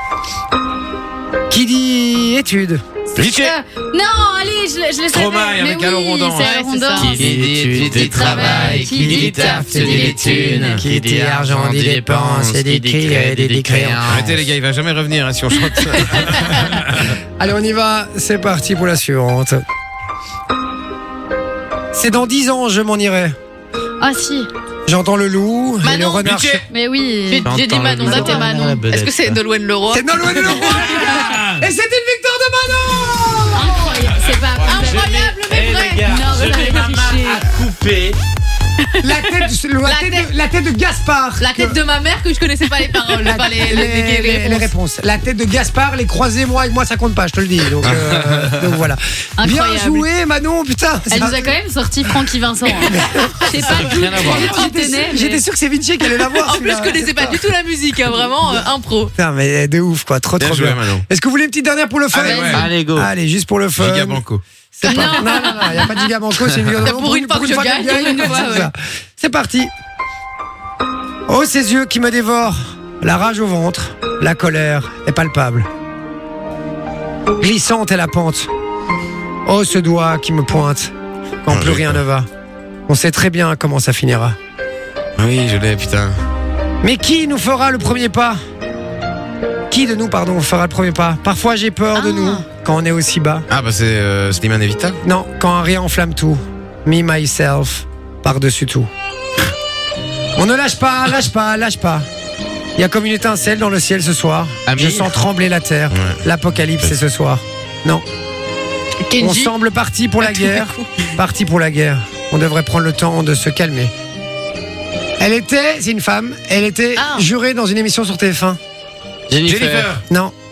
Qui dit études Vinci. Ah, Non, allez, je, le- je le savais. Stromae Mais avec oui, Alain Rondon, C'est ouais, Alain c'est Rondon. ça. hein. Qui dit études, dit travail, qui dit taf, se dit les thunes, qui dit argent, dit dépenses, qui dit crédit, dit créances. Arrêtez les gars, il va jamais revenir hein, si on chante. Allez, on y va, c'est parti pour la suivante. C'est dans dix ans, je m'en irai. Ah si, J'entends le loup et le Manon, renard. Vinci. mais oui. J'ai j'ai dit J'entends Manon, le ça bruit. t'es Manon. Ah, Est-ce que c'est peut-être. Nolwenn Leroy C'est dans le Et c'est une victoire de Manon Incroyable, c'est pas vrai. Ah, Incroyable, mais Eh, vrai Non, mais ça va être fiché. couper. La tête, la La tête tête- de, la tête de Gaspard. La tête de ma mère que je connaissais pas les paroles, La- pas les, les, les- les- les- les les réponses. réponses. La tête de Gaspard, les croisés, moi, et moi, ça compte pas, je te le dis. Donc, euh, donc voilà. Incroyable. Bien joué, Manon, putain. Elle ça- nous a quand même sorti Francky Vincent. hein. C'est pas le Rien à voir. J'étais sûr- Ah, J'étais sûr que c'est Vinci qui allait la voir. En plus, je connaissais pas du tout la musique, hein, vraiment euh, impro. Putain, mais de ouf, quoi. Trop, Bien trop joué, bien. Manon. Est-ce que vous voulez une petite dernière pour le fun Allez, ouais. Allez, go. Allez, juste pour le fun. Giga Banco. C'est pas- Non, non, non, il n'y a pas de gigamanco, c'est une T'as pour une fois que je gagne, une c'est fois, ouais. ça. C'est parti. Oh, ces yeux qui me dévorent, la rage au ventre, la colère est palpable. Glissante est la pente. Oh, ce doigt qui me pointe quand Ah, plus j'ai rien ne va. On sait très bien comment ça finira. Oui, je l'ai, putain. Mais qui nous fera le premier pas Qui de nous, pardon, fera le premier pas Parfois j'ai peur de Ah. nous quand on est aussi bas. Ah bah c'est euh, Slimane Evita. Non, quand un rien enflamme tout. Me, myself, par-dessus tout. On ne lâche pas, lâche pas, lâche pas. Il y a comme une étincelle dans le ciel ce soir. Amir. Je sens trembler la terre. Ouais. L'apocalypse est ce soir. Non, on Kenji, semble parti pour la Tout guerre. d'un coup. Parti pour la guerre. On devrait prendre le temps de se calmer. Elle était, c'est une femme, elle était Ah. jurée dans une émission sur TF1. Jennifer. Jennifer. Non,